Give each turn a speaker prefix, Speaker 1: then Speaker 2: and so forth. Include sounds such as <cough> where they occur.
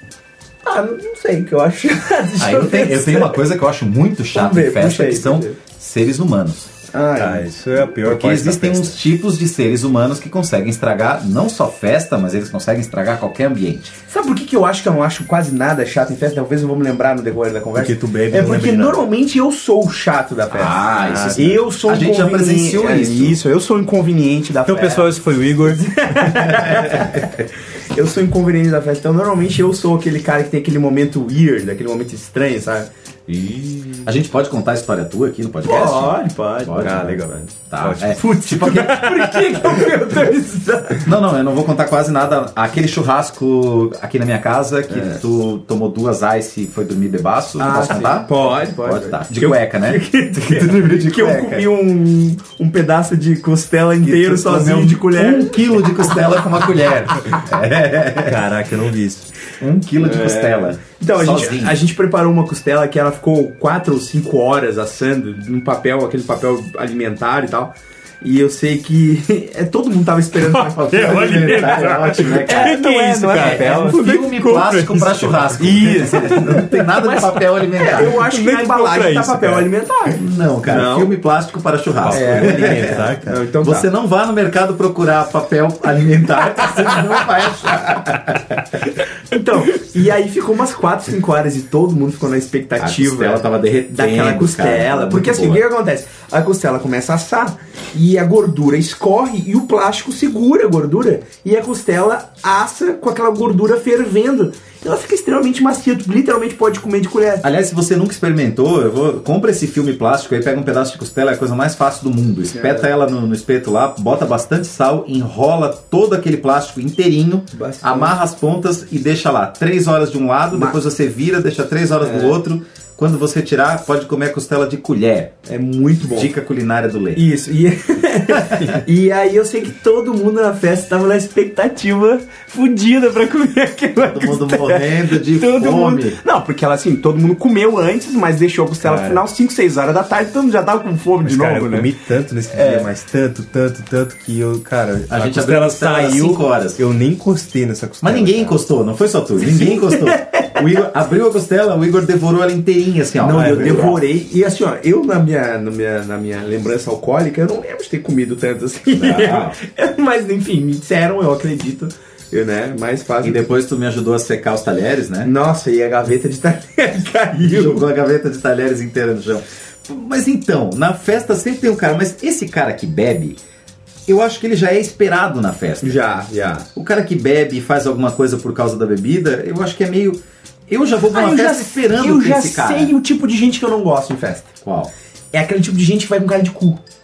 Speaker 1: Ah, não, não sei o que eu acho <laughs> chato. Deixa
Speaker 2: Ah, eu, tenho, eu
Speaker 1: pensar.
Speaker 2: tenho uma coisa que eu acho muito chato
Speaker 1: Vamos ver,
Speaker 2: em festa,
Speaker 1: puxa aí,
Speaker 2: que são
Speaker 1: puxa aí.
Speaker 2: seres humanos.
Speaker 1: Ai,
Speaker 3: Ah, isso é a pior
Speaker 2: Porque
Speaker 3: parte da
Speaker 2: existem
Speaker 3: festa.
Speaker 2: uns tipos de seres humanos que conseguem estragar não só festa, mas eles conseguem estragar qualquer ambiente.
Speaker 1: Sabe por que, que eu acho que eu não acho quase nada chato em festa? Talvez eu vou me lembrar no decorrer da conversa.
Speaker 3: Porque tu bebe,
Speaker 1: É
Speaker 3: não
Speaker 1: porque
Speaker 3: lembra de nada.
Speaker 1: normalmente eu sou o chato da festa.
Speaker 2: Ah, isso sim.
Speaker 1: Eu sou
Speaker 2: A
Speaker 1: o
Speaker 2: gente já
Speaker 1: conveni-
Speaker 2: presenciou
Speaker 1: é,
Speaker 2: isso.
Speaker 1: Isso, eu sou o inconveniente da
Speaker 3: Então,
Speaker 1: festa.
Speaker 3: pessoal, esse foi
Speaker 2: <laughs>
Speaker 3: o Igor.
Speaker 1: Eu sou o inconveniente da festa. Então, normalmente eu sou aquele cara que tem aquele momento weird, aquele momento estranho, sabe?
Speaker 2: A gente pode contar a história tua aqui no podcast?
Speaker 1: Pode, pode.
Speaker 2: Pode,
Speaker 1: Ah,
Speaker 2: né?
Speaker 1: legal.
Speaker 2: Tá,
Speaker 3: Ótimo.
Speaker 2: é, tipo <laughs> aquele-
Speaker 1: Por que, que eu perguntei isso?
Speaker 2: Não, não, eu não vou contar quase nada. Aquele churrasco aqui na minha casa que tu tomou duas ice e foi dormir bebaço. posso
Speaker 1: sim.
Speaker 2: contar?
Speaker 1: Pode, pode.
Speaker 2: Pode tá. De
Speaker 1: Que eu-
Speaker 2: cueca, né?
Speaker 1: <laughs> que,
Speaker 2: de
Speaker 1: que eu
Speaker 2: cueca.
Speaker 1: comi um, um pedaço de costela inteiro
Speaker 2: Tu
Speaker 1: sozinho
Speaker 2: comeu
Speaker 1: de colher.
Speaker 2: Um quilo de costela com uma colher.
Speaker 3: Caraca, eu não vi isso.
Speaker 2: Um quilo de costela.
Speaker 1: Então, a gente,
Speaker 2: sozinho.
Speaker 1: a gente preparou uma costela que ela ficou 4 ou 5 horas assando num papel, aquele papel alimentar e tal. E eu sei que <laughs> é, todo mundo tava esperando pra
Speaker 3: Papel
Speaker 2: Tá
Speaker 3: alimentar.
Speaker 1: É ótimo, né, cara?
Speaker 3: Que que é isso, cara?
Speaker 2: É um
Speaker 3: Como é que
Speaker 2: filme
Speaker 3: compra
Speaker 2: plástico
Speaker 3: isso?
Speaker 2: pra churrasco. Isso. Não tem nada de papel alimentar.
Speaker 1: Eu acho que
Speaker 3: Nem
Speaker 1: na
Speaker 3: compra
Speaker 1: embalagem tá
Speaker 3: isso,
Speaker 1: papel
Speaker 3: cara.
Speaker 1: alimentar.
Speaker 2: Não, cara.
Speaker 1: Não.
Speaker 2: Filme plástico para churrasco. É.
Speaker 3: alimentar, cara.
Speaker 1: Então tá.
Speaker 2: Você não vá no mercado procurar papel alimentar, <laughs> você não vai achar. tá.
Speaker 1: Então, e aí ficou umas 4, 5 horas e todo mundo ficou na
Speaker 2: A
Speaker 1: expectativa.
Speaker 2: costela tava derretendo.
Speaker 1: daquela costela.
Speaker 2: cara.
Speaker 1: porque
Speaker 2: Muito
Speaker 1: assim, o
Speaker 2: boa.
Speaker 1: que, que acontece? A costela começa a assar e a gordura escorre e o plástico segura a gordura e a costela assa com aquela gordura fervendo. Então, Ela fica extremamente macia, tu literalmente pode comer de colher.
Speaker 2: Aliás, se você nunca experimentou, eu vou... compra esse filme plástico aí, pega um pedaço de costela, é a coisa mais fácil do mundo.
Speaker 1: É.
Speaker 2: Espeta ela no, no espeto lá, bota bastante sal, enrola todo aquele plástico inteirinho,
Speaker 1: Bastante.
Speaker 2: amarra as pontas e deixa lá. Três horas de um lado,
Speaker 1: Ma-
Speaker 2: depois você vira, deixa três horas
Speaker 1: É.
Speaker 2: do outro. Quando você tirar, pode comer a costela de colher.
Speaker 1: É muito bom. <laughs>
Speaker 2: Dica culinária do leite.
Speaker 1: Isso, e E aí eu sei que todo mundo na festa tava na expectativa fodida pra comer <laughs> aquela
Speaker 2: Todo mundo
Speaker 1: costela.
Speaker 2: morrendo de
Speaker 1: Todo
Speaker 2: fome. É.
Speaker 1: mundo- Não, porque ela assim, todo mundo comeu antes, mas deixou a costela pro
Speaker 3: Cara.
Speaker 1: final 5, 6 horas da tarde, todo mundo já tava com fome de
Speaker 3: cara,
Speaker 1: novo,
Speaker 3: eu
Speaker 1: né?
Speaker 3: comi tanto nesse dia, mas tanto, tanto, tanto que eu, cara,
Speaker 2: É. A
Speaker 3: a,
Speaker 2: gente abriu
Speaker 3: costela
Speaker 2: a costela às
Speaker 3: saiu.
Speaker 2: cinco horas.
Speaker 3: Eu nem encostei nessa costela.
Speaker 2: Mas ninguém
Speaker 3: cara.
Speaker 2: encostou, não foi só tu. Ninguém
Speaker 1: <laughs>
Speaker 2: encostou. O Igor abriu a costela, o Igor devorou ela inteirinha, assim, ó.
Speaker 1: Não, é
Speaker 2: Vai,
Speaker 1: eu
Speaker 2: vai,
Speaker 1: devorei. E assim, ó, eu na minha, na, minha, na minha lembrança alcoólica, eu não lembro de ter comido tanto assim.
Speaker 2: Ah.
Speaker 1: <laughs> Mas enfim, me disseram, eu acredito. Eu, né? Mas
Speaker 2: vai. E
Speaker 1: fazem depois.
Speaker 2: depois tu me ajudou a secar os talheres, né?
Speaker 1: Nossa, e a gaveta de talher <laughs> caiu.
Speaker 2: Jogou a gaveta de talheres inteira no chão. Mas então, na festa sempre tem um cara, mas esse cara que bebe, eu acho que ele já é esperado na festa.
Speaker 1: Já, já.
Speaker 2: O cara que bebe e faz alguma coisa por causa da bebida, eu acho que é meio. Eu já vou pra
Speaker 1: Ah,
Speaker 2: uma
Speaker 1: eu já,
Speaker 2: festa esperando
Speaker 1: eu
Speaker 2: que
Speaker 1: já
Speaker 2: esse cara.
Speaker 1: sei o tipo de gente que eu não gosto em festa.
Speaker 2: Qual?
Speaker 1: É aquele tipo de gente que vai com cara de cu.